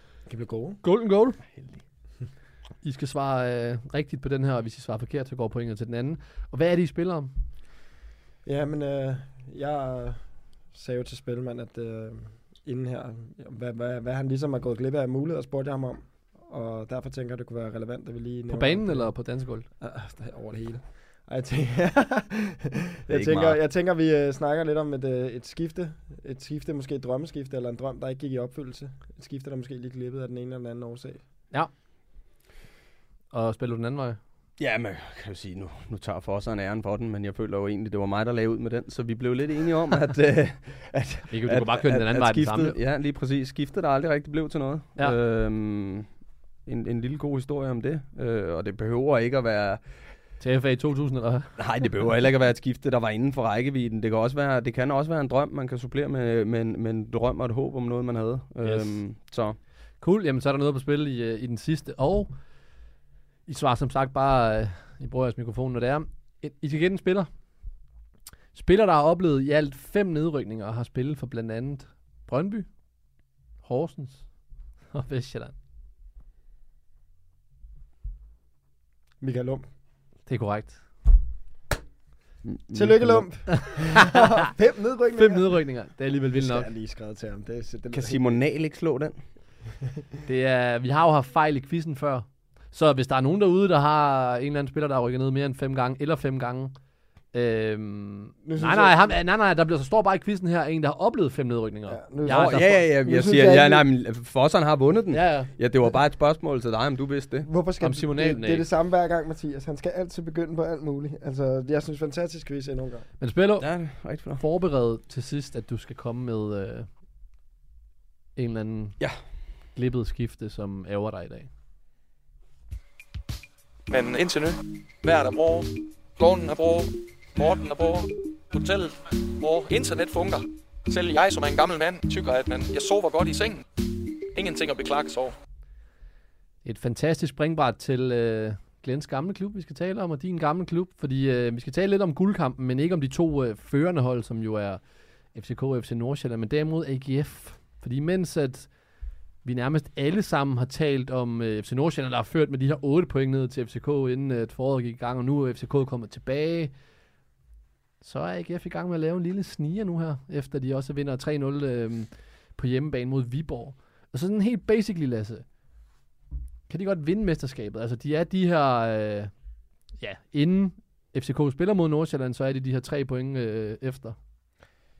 kan blive gode. golden goal. I skal svare øh, rigtigt på den her, og hvis I svarer forkert, så går pointet til den anden. Og hvad er det, I spiller om? Ja, men øh, jeg sagde jo til Spilman, at øh, inden her, hvad, hvad, hvad han ligesom har gået glip af muligheder, spurgte jeg ham om. Og derfor tænker jeg, det kunne være relevant, at vi lige... På banen eller på dansegulv? Uh, over det hele. Ej, jeg tænker, jeg, tænker, jeg tænker, vi øh, snakker lidt om et, øh, et skifte. Et skifte, måske et drømmeskifte, eller en drøm, der ikke gik i opfyldelse. Et skifte, der måske lige glippede af den ene eller den anden årsag. Og spiller du den anden vej? Ja, men kan jo sige, nu, nu tager Fosseren æren for den, men jeg føler jo egentlig, det var mig, der lavede ud med den, så vi blev lidt enige om, at, øh, at, kan, du kan bare køre den anden vej den skiftet, samme. Ja, lige præcis. Skiftet, der aldrig rigtig blev til noget. Ja. Øhm, en, en lille god historie om det, øh, og det behøver ikke at være, Til FA 2000 eller nej, det behøver heller ikke at være et skifte, der var inden for rækkevidden. Det kan også være, det kan også være en drøm, man kan supplere med, med, en, med en drøm og et håb om noget, man havde. Yes. Øhm, så Cool, jamen så er der noget på spil i, øh, i den sidste. Og I svarer som sagt bare, øh, I bruger jeres mikrofon, når det er. I skal gætte en spiller. Spiller, der har oplevet i alt fem nedrykninger og har spillet for blandt andet Brøndby, Horsens og Vestjylland. Michael Lump. Det er korrekt. Tillykke, Lump. Fem nedrykninger. Fem nedrykninger. Det er alligevel Det vildt skal nok. jeg lige skrevet til ham. Det, er- det, det Kan Simon Nahl ikke slå den? Det er, vi har jo haft fejl i quizzen før. Så hvis der er nogen derude, der har en eller anden spiller, der har rykket ned mere end fem gange, eller fem gange, øhm, synes nej, jeg- nej, ham, nej, nej, der, bliver, så står bare i quizzen her, en, der har oplevet fem nedrykninger. Ja, nu- Jeg- ja, ja, ja. Jeg siger, jeg ja, nej, men Fosseren har vundet den. Ja, ja. Ja, det var bare et spørgsmål til dig, om du vidste det. Hvorfor skal Om det, Simon det, det er det samme hver gang, Mathias. Han skal altid begynde på alt muligt. Altså, jeg synes fantastisk quiz endnu en gang. Men Spillo, Ja, er flot. forbered til sidst, at du skal komme med øh, en eller anden Ja. glippet skifte, som ærger dig i dag. Men indtil nu, vejret er bra, skoven er bra, Morten er bra, hotellet hvor internet fungerer. Selv jeg, som er en gammel mand, tykker, at man, jeg sover godt i sengen. Ingenting at beklage sig over. Et fantastisk springbræt til øh, Glens gamle klub, vi skal tale om, og din gamle klub, fordi øh, vi skal tale lidt om guldkampen, men ikke om de to øh, førende hold, som jo er FCK og FC Nordsjælland, men derimod AGF. Fordi mens at vi nærmest alle sammen har talt om øh, FC Nordsjælland, der har ført med de her 8 point ned til FCK, inden øh, foråret gik i gang, og nu er FCK kommet tilbage, så er AGF i gang med at lave en lille sniger nu her, efter de også vinder 3-0 øh, på hjemmebane mod Viborg. Og så sådan helt basically, Lasse, kan de godt vinde mesterskabet. Altså, de er de her, øh, ja, inden FCK spiller mod Nordsjælland, så er de de her tre point øh, efter.